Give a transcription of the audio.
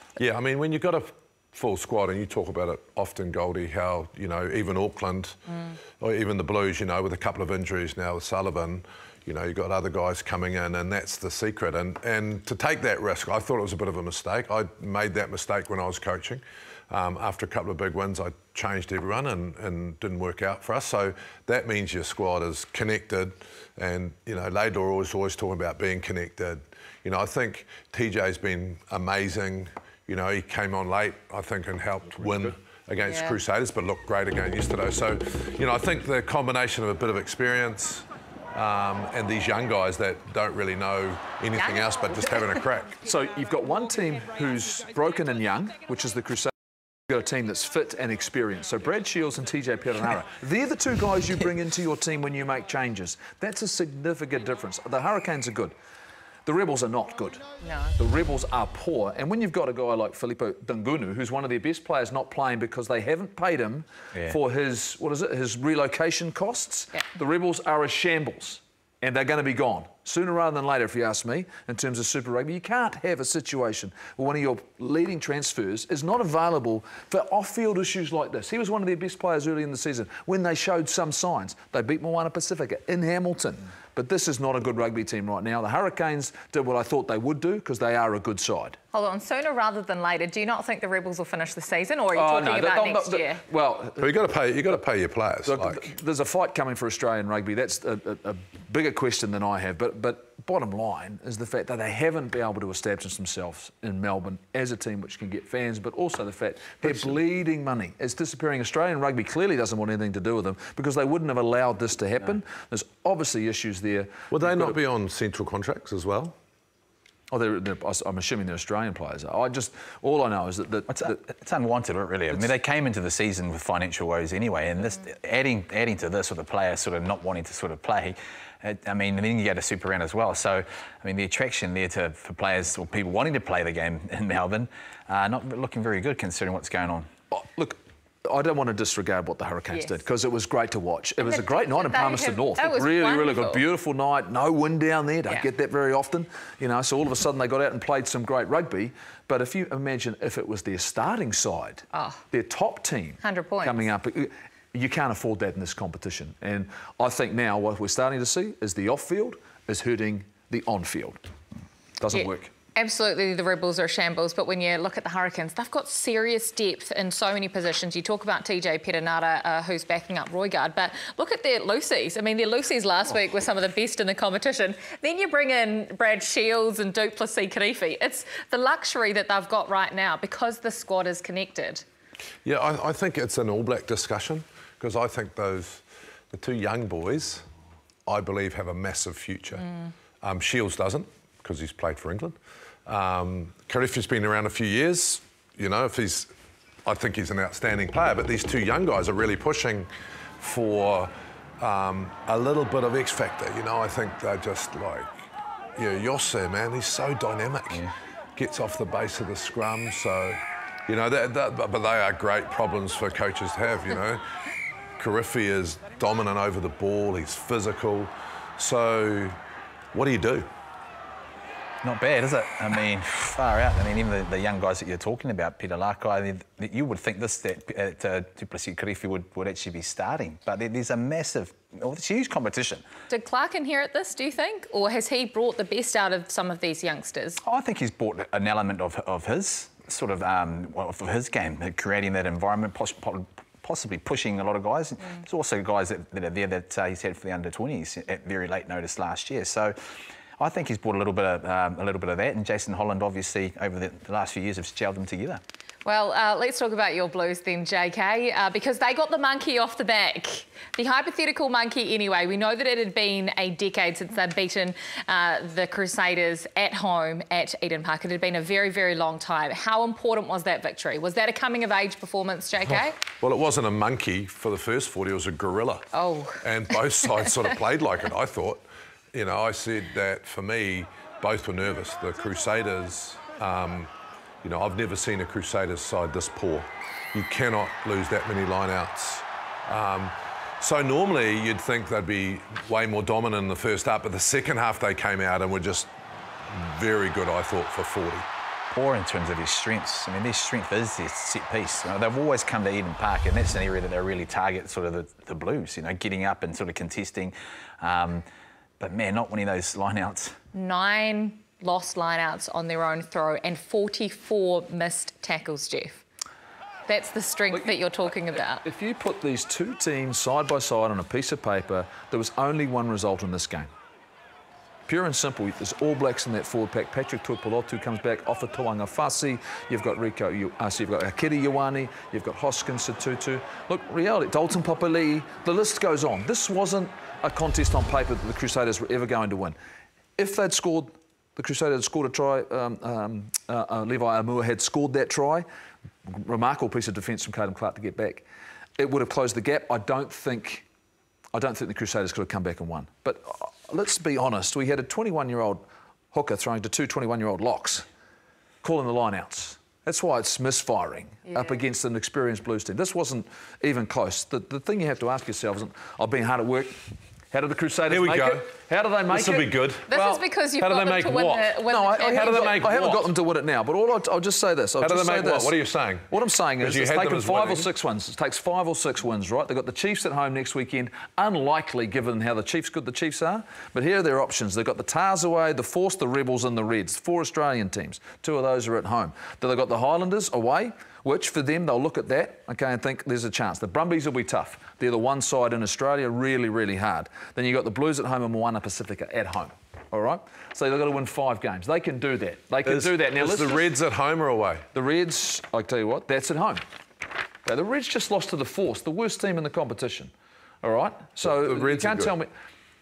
Yeah, I mean, when you've got a full squad, and you talk about it often, Goldie, how, you know, even Auckland or even the Blues, you know, with a couple of injuries now with Sullivan, you know, you've got other guys coming in, and that's the secret. And, and to take that risk, I thought it was a bit of a mistake. I made that mistake when I was coaching. Um, after a couple of big wins, I changed everyone and, and didn't work out for us. So that means your squad is connected. And, you know, Laidlaw was always talking about being connected. You know, I think TJ's been amazing. You know, he came on late, I think, and helped win against Yeah. Crusaders, but looked great again yesterday. So, you know, I think the combination of a bit of experience um, and these young guys that don't really know anything else but just having a crack. So you've got one team who's broken and young, which is the Crusaders. You've got a team that's fit and experienced. So Brad Shields and TJ Perenara, they're the two guys you bring into your team when you make changes. That's a significant difference. The Hurricanes are good. The Rebels are not good. No. The Rebels are poor. And when you've got a guy like Filipo Daugunu, who's one of their best players, not playing because they haven't paid him Yeah. for his, what is it, his relocation costs, Yeah. the Rebels are a shambles. And they're going to be gone sooner rather than later, if you ask me, in terms of Super Rugby. You can't have a situation where one of your leading transfers is not available for off field issues like this. He was one of their best players early in the season when they showed some signs. They beat Moana Pacifica in Hamilton. But this is not a good rugby team right now. The Hurricanes did what I thought they would do because they are a good side. Hold on, sooner rather than later, do you not think the Rebels will finish the season, or are you Oh, talking no, about they'll- next they'll- year? Well, But you got to pay. You got to pay your players. Look, like, there's a fight coming for Australian rugby. That's a, a, a bigger question than I have. But but bottom line is the fact that they haven't been able to establish themselves in Melbourne as a team which can get fans, but also the fact they're bleeding money. It's disappearing. Australian rugby clearly doesn't want anything to do with them because they wouldn't have allowed this to happen. There's obviously issues there. would they not to- be on central contracts as well? Oh, they're, they're, I'm assuming they're Australian players. I just all I know is that, that, It's, that it's unwanted, really. I mean, they came into the season with financial woes anyway, and this adding adding to this with the players sort of not wanting to sort of play. It, I mean, and then you go to Super Round as well. So, I mean, the attraction there to for players or people wanting to play the game in Melbourne, uh, not looking very good considering what's going on. Oh, look, I don't want to disregard what the Hurricanes Yes. did because it was great to watch. It was a great night in Palmerston have- North. that was really, really good. Beautiful night. No wind down there. Don't Yeah. get that very often. You know, so all of a sudden they got out and played some great rugby. But if you imagine if it was their starting side, Oh. their top team 100 points. coming up, you can't afford that in this competition. And I think now what we're starting to see is the off-field is hurting the on-field. Doesn't Yeah, work. Absolutely, the Rebels are shambles, but when you look at the Hurricanes, they've got serious depth in so many positions. You talk about TJ Perenara, uh, who's backing up Roigard, but look at their Lucy's. I mean, their Lucy's last week were some of the best in the competition. Then you bring in Brad Shields and Du'Plessis Kirifi. It's the luxury that they've got right now because the squad is connected. Yeah, I, I think it's an All Black discussion because I think those the two young boys, I believe, have a massive future. Um, Shields doesn't because he's played for England. Um, Kirifi's been around a few years. You know, if he's, I think he's an outstanding player. But these two young guys are really pushing for um, a little bit of X factor. You know, I think they're just like, yeah, Yossi, man, he's so dynamic. Gets off the base of the scrum, so you know, that, that, but but they are great problems for coaches to have. You know, Karifi is dominant over the ball. He's physical. So, what do you do? Not bad, is it? I mean, far out. I mean, even the, the young guys that you're talking about, Peter Lakai, I mean, you would think this that, that uh, Du'Plessis Kirifi would, would actually be starting, but there's a massive, well, it's huge competition. Did Clark inherit this, do you think? Or has he brought the best out of some of these youngsters? I think he's brought an element of, of his sort of um, well, of his game, creating that environment, possibly pushing a lot of guys. There's also guys that, that are there that uh, he's had for the under 20s at very late notice last year. So. I think he's brought a little bit of um, a little bit of that, and Jason Holland obviously over the, the last few years have gelled them together. Well, uh, let's talk about your Blues then, JK, uh, because they got the monkey off the back. The hypothetical monkey, anyway. We know that it had been a decade since they'd beaten uh, the Crusaders at home at Eden Park. It had been a very, very long time. How important was that victory? Was that a coming of age performance, JK? Well, it wasn't a monkey for the first 40, it was a gorilla. Oh. And both sides sort of played like it, I thought. You know, I said that for me, both were nervous. The Crusaders, um, you know, I've never seen a Crusaders side this poor. You cannot lose that many lineouts. Um, so normally you'd think they'd be way more dominant in the first half, but the second half they came out and were just very good, I thought, for 40. poor in terms of his strengths. I mean, their strength is their set piece. You know, they've always come to Eden Park, and that's an area that they really target sort of the, the Blues, you know, getting up and sort of contesting. Um, but man, not winning those lineouts. Nine lost lineouts on their own throw and 44 missed tackles, Jeff. That's the strength that you're talking about. If you put these two teams side by side on a piece of paper, there was only one result in this game. Pure and simple. There's All Blacks in that forward pack. Patrick Tuipulotu comes back off of Toanga Fasi. You've got Rico, you, uh, so you've got Akira Ioane. You've got Hoskins Sotutu. Look, reality, Dalton Papali'i. The list goes on. This wasn't a contest on paper that the Crusaders were ever going to win. If they'd scored, the Crusaders had scored a try, um, um, uh, uh, Levi Aumua had scored that try. Remarkable piece of defence from Caden Clark to get back. It would have closed the gap. I don't think I don't think the Crusaders could have come back and won. But uh, let's be honest, we had a 21 year old hooker throwing to two 21 year old locks, calling the lineouts. That's why it's misfiring yeah. up against an experienced Blues team. This wasn't even close. The, the thing you have to ask yourself is I've been hard at work. How did the Crusaders Here we make go. it? How do they make this it? This will be good. This well, is because you've how do got they them make to win what? the, win no, I, I, How do haven't they got, make I haven't got them to win it now. But all I'll, I'll just say this. I'll How do just they say make what? this. What are you saying? What I'm saying is Because you it's taken as five or six wins. It takes five or six wins, right? They've got the Chiefs at home next weekend. Unlikely given how the Chiefs good the Chiefs are. But here are their options. They've got the Tars away, the Force, the Rebels, and the Reds. Four Australian teams. Two of those are at home. Then they've got the Highlanders away which for them, they'll look at that, okay, and think there's a chance. The Brumbies will be tough. They're the one side in Australia, really, really hard. Then you've got the Blues at home and Moana Pacifica at home, all right? So they've got to win five games. They can do that. They can Is, do that. Now, is the Reds at home or away? the Reds, I tell you what, that's at home. Okay, the Reds just lost to the Force, the worst team in the competition. All right, so The- the Reds you can't tell me.